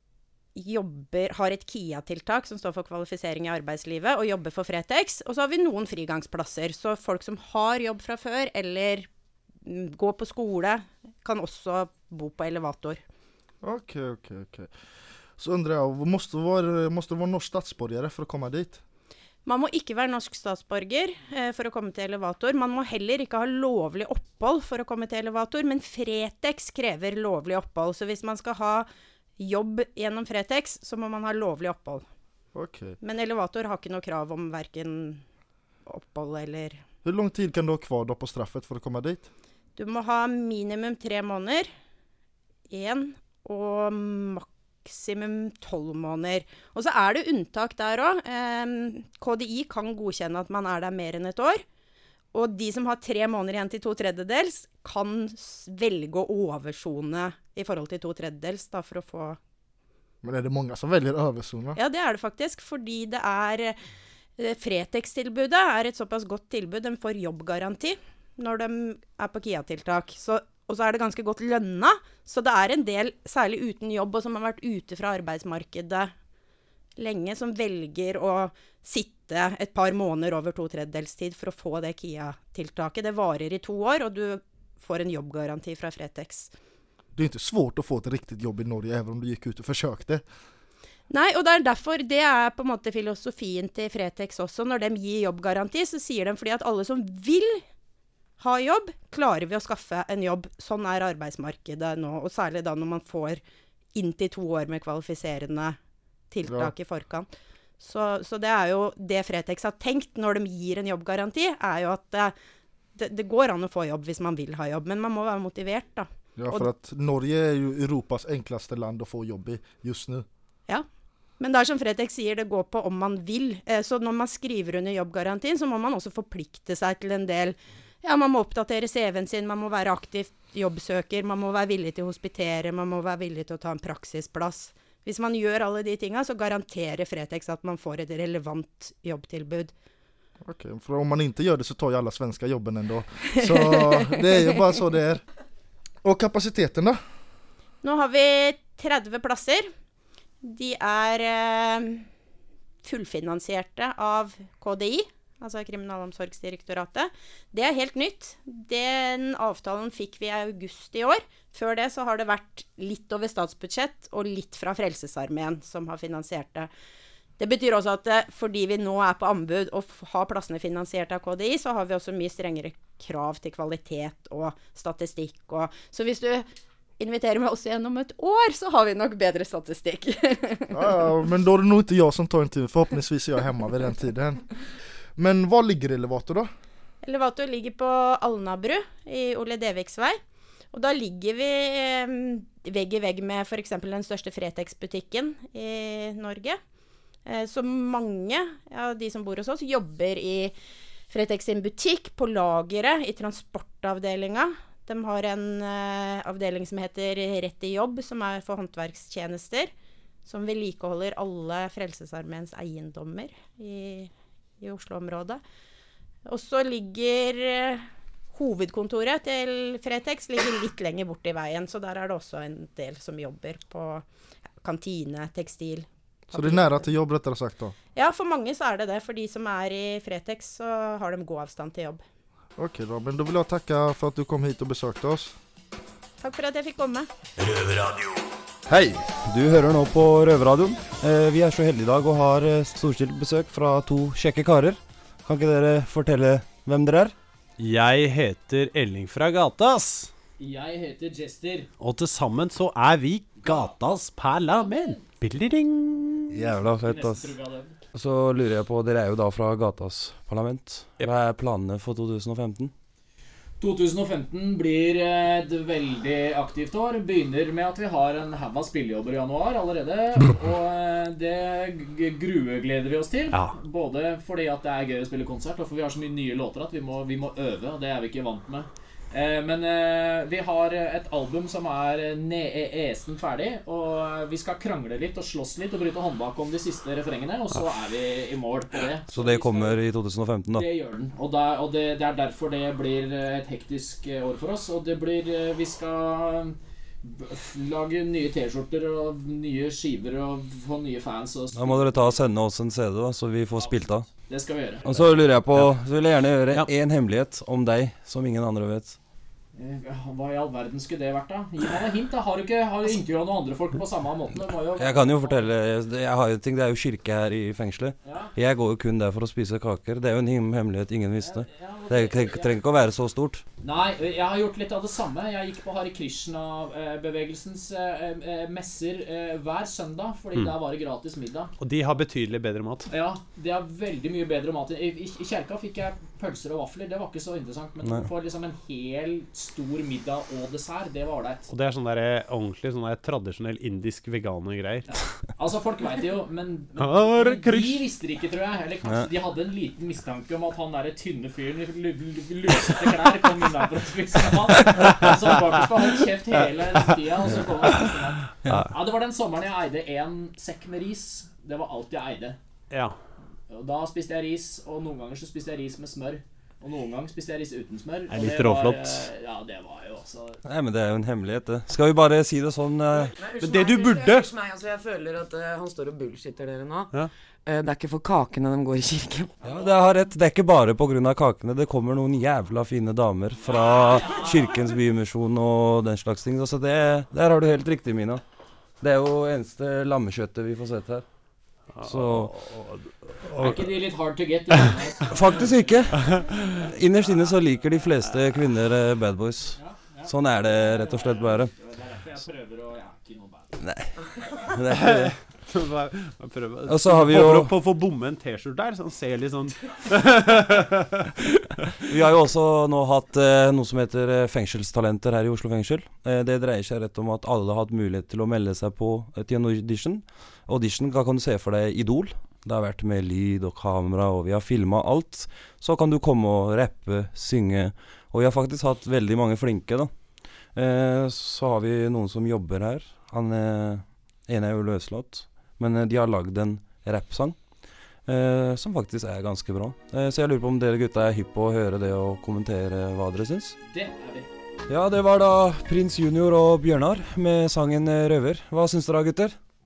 jobber, har et KIA-tiltak som står for kvalifisering i arbeidslivet, og jobber for Fretex. Og så har vi noen frigangsplasser. Så folk som har jobb fra før, eller går på skole, kan også bo på elevator. Ok, ok, ok. Så undrer jeg, måste du vara, måste vara norsk statsborger for å komme dit? Man må ikke være norsk statsborger eh, for å komme til elevator. Man må heller ikke ha lovlig opphold for å komme til elevator, men Fretex krever lovlig opphold. Så hvis man skal ha jobb gjennom Fretex, så må man ha lovlig opphold. Okay. Men elevator har ikke noe krav om verken opphold eller Hvor lang tid kan du ha kvar på straffet for å komme dit? Du må ha minimum tre måneder. Én. Og maksimum tolv måneder. Og så er det unntak der òg. KDI kan godkjenne at man er der mer enn et år. Og de som har tre måneder igjen til to tredjedels, kan velge å oversone i forhold til to tredjedels da, for å få Men er det mange som velger oversone? Ja, det er det faktisk. Fordi det er eh, Fretex-tilbudet er et såpass godt tilbud. De får jobbgaranti når de er på KIA-tiltak. Og så er det ganske godt lønna. Så det er en del, særlig uten jobb, og som har vært ute fra arbeidsmarkedet lenge, som velger å sitte et par måneder over to tredjedels tid for å få det KIA-tiltaket. Det varer i to år, og du får en jobbgaranti fra Fretex. Det er ikke svårt å få et riktig jobb i Norge selv om du gikk ut og forsøkte. Nei, og det er derfor det er på en måte filosofien til Fretex også. Når de gir jobbgaranti, så sier de fordi at alle som vil ha jobb, klarer vi å skaffe en jobb. Sånn er arbeidsmarkedet nå, og særlig da når man får inntil to år med kvalifiserende tiltak i forkant. Så, så det er jo det Fretex har tenkt når de gir en jobbgaranti, er jo at det, det, det går an å få jobb hvis man vil ha jobb, men man må være motivert, da. Ja, for at Norge er jo Europas enkleste land å få jobb i just nu. Ja. Men det er som Fretex sier, det går på om man vil. Eh, Så når man skriver under jobbgarantien, så må man også forplikte seg til en del Ja, man må oppdatere CV-en sin, man må være aktiv jobbsøker, man må være villig til å hospitere, man må være villig til å ta en praksisplass. Hvis man gjør alle de tinga, så garanterer Fretex at man får et relevant jobbtilbud. Ok, For om man ikke gjør det så tar jo alle svenske jobben enda. Så det er jo bare så det er. Og kapasiteten, da? Nå har vi 30 plasser. De er eh, fullfinansierte av KDI, altså Kriminalomsorgsdirektoratet. Det er helt nytt. Den avtalen fikk vi i august i år. Før det så har det vært litt over statsbudsjett og litt fra Frelsesarmeen som har finansiert det. Det betyr også at eh, fordi vi nå er på anbud og har plassene finansiert av KDI, så har vi også mye strengere krav til kvalitet og statistikk. Og, så hvis du inviterer meg oss gjennom et år, så har vi nok bedre statistikk. Ja, men da er det nok ikke jeg som tar intervjuet. Forhåpentligvis er jeg hemma ved den tiden. Men hva ligger Elevator da? Elevator ligger på Alnabru i Ole Deviks vei. Og da ligger vi eh, vegg i vegg med f.eks. den største Fretex-butikken i Norge. Eh, så mange av de som bor hos oss, jobber i Fretex sin butikk, på lageret, i transportavdelinga. De har en eh, avdeling som heter Rett i jobb, som er for håndverkstjenester. Som vedlikeholder alle Frelsesarmeens eiendommer i, i Oslo-området. Og så ligger eh, hovedkontoret til Fretex ligger litt lenger bort i veien, så der er det også en del som jobber på kantine, tekstil. Så det er nære til jobb rättare sagt da? Ja, for mange så er det det. For de som er i Fretex, så har de god avstand til jobb. Ok, Robin, Da vil jeg takke for at du kom hit og besøkte oss. Takk for at jeg fikk komme. Hei, du hører nå på Røverradioen. Eh, vi er så heldige i dag og har eh, storstilt besøk fra to kjekke karer. Kan ikke dere fortelle hvem dere er? Jeg heter Elling fra Gatas. Jeg heter Jester. Og til sammen så er vi Gatas parlament. Billiding. Jævla fett, ass. Så lurer jeg på, dere er jo da fra Gatas parlament. Hva er planene for 2015? 2015 blir et veldig aktivt år. Begynner med at vi har en haug av spillejobber i januar allerede. Og eh, det gruegleder vi oss til. Ja. Både fordi at det er gøy å spille konsert, og for vi har så mye nye låter at vi må, vi må øve. Og det er vi ikke vant med. Eh, men eh, vi har et album som er ne- esen ferdig. Og vi skal krangle litt og slåss litt og bryte håndbak om de siste refrengene. Og så er vi i mål på det. Så det kommer i 2015, da? Det gjør den. Og, der, og det, det er derfor det blir eh, et hektisk eh, år for oss. Og det blir eh, Vi skal lage nye T-skjorter og nye skiver og få nye fans. Og Da må dere ta og sende oss en CD, da, så vi får spilt av. Det skal vi gjøre. Og så lurer jeg på, så vil jeg gjerne gjøre én hemmelighet om deg som ingen andre vet. Hva i all verden skulle det vært, da? Gi meg noen hint. da Har du ikke har intervjua noen andre folk på samme måten? Jo Jeg kan jo fortelle jeg har jo ting, Det er jo kirke her i fengselet. Ja. Jeg går jo kun der for å spise kaker. Det er jo en hemmelighet ingen visste. Det er- det trenger ikke å være så stort. Nei, jeg har gjort litt av det samme. Jeg gikk på Hare Krishna-bevegelsens eh, eh, messer eh, hver søndag, fordi Mm. der var det gratis middag. Og de har betydelig bedre mat. Ja, de har veldig mye bedre mat. I, i, i kjerka fikk jeg pølser og vafler. Det var ikke så interessant. Men Nei. for liksom en hel stor middag og dessert, det var ålreit. Og det er sånn der, eh, ordentlig sånn der tradisjonell indisk veganergreier. Altså, folk veit det jo, men, men, de visste det ikke, tror jeg. Eller kanskje Ja. de hadde en liten mistanke om at han derre tynne fyren i lusete klær kom inn der for å spise mat. Så har holdt kjeft hele tida, og så kom han mat. Ja. Ja, det var den sommeren jeg eide én sekk med ris. Det var alt jeg eide. Ja. Og da spiste jeg ris, og noen ganger så spiste jeg ris med smør. Og noen ganger spiste jeg ris uten smør. Det er litt råflott. eh, Ja, det var jo også Nei, men det er jo en hemmelighet, det. Skal vi bare si det sånn Men det meg, burde unnskyld meg, altså, jeg føler at uh, han står og bullshitter dere nå. Ja. Uh, det er ikke for kakene de går i kirken. Ja, det har rett. Det er ikke bare pga. kakene. Det kommer noen jævla fine damer fra Kirkens Bymisjon og den slags ting. Altså, det, der har du helt riktig, Mina. Det er jo eneste lammekjøttet vi får sett her. Så Er ikke de litt hard to get? Faktisk ikke. Innerst inne så liker de fleste kvinner eh, bad boys. Sånn er det rett og slett bare. Jeg prøver å Jeg er ikke noe bad. Nei. Det er ikke det. Og så har vi jo- Håper på å få bomme en T-skjorte der, så han ser litt sånn Vi har jo også nå hatt eh, noe som heter eh, fengselstalenter her i Oslo fengsel. Eh, det dreier seg rett om at alle har hatt mulighet til å melde seg på eh, til en audition. Audition da kan du se for deg Idol. Det har vært med lyd og kamera, og vi har filma alt. Så kan du komme og rappe, synge. Og vi har faktisk hatt veldig mange flinke, da. Eh, så har vi noen som jobber her. Han eh, ene er jo løslatt, men eh, de har lagd en rappsang. Eh, som faktisk er ganske bra. Eh, så jeg lurer på om dere gutta er hypp på å høre det og kommentere hva dere syns? Det er vi. Ja, det var da Prins Junior og Bjørnar med sangen eh, 'Røver'. Hva syns dere, gutter?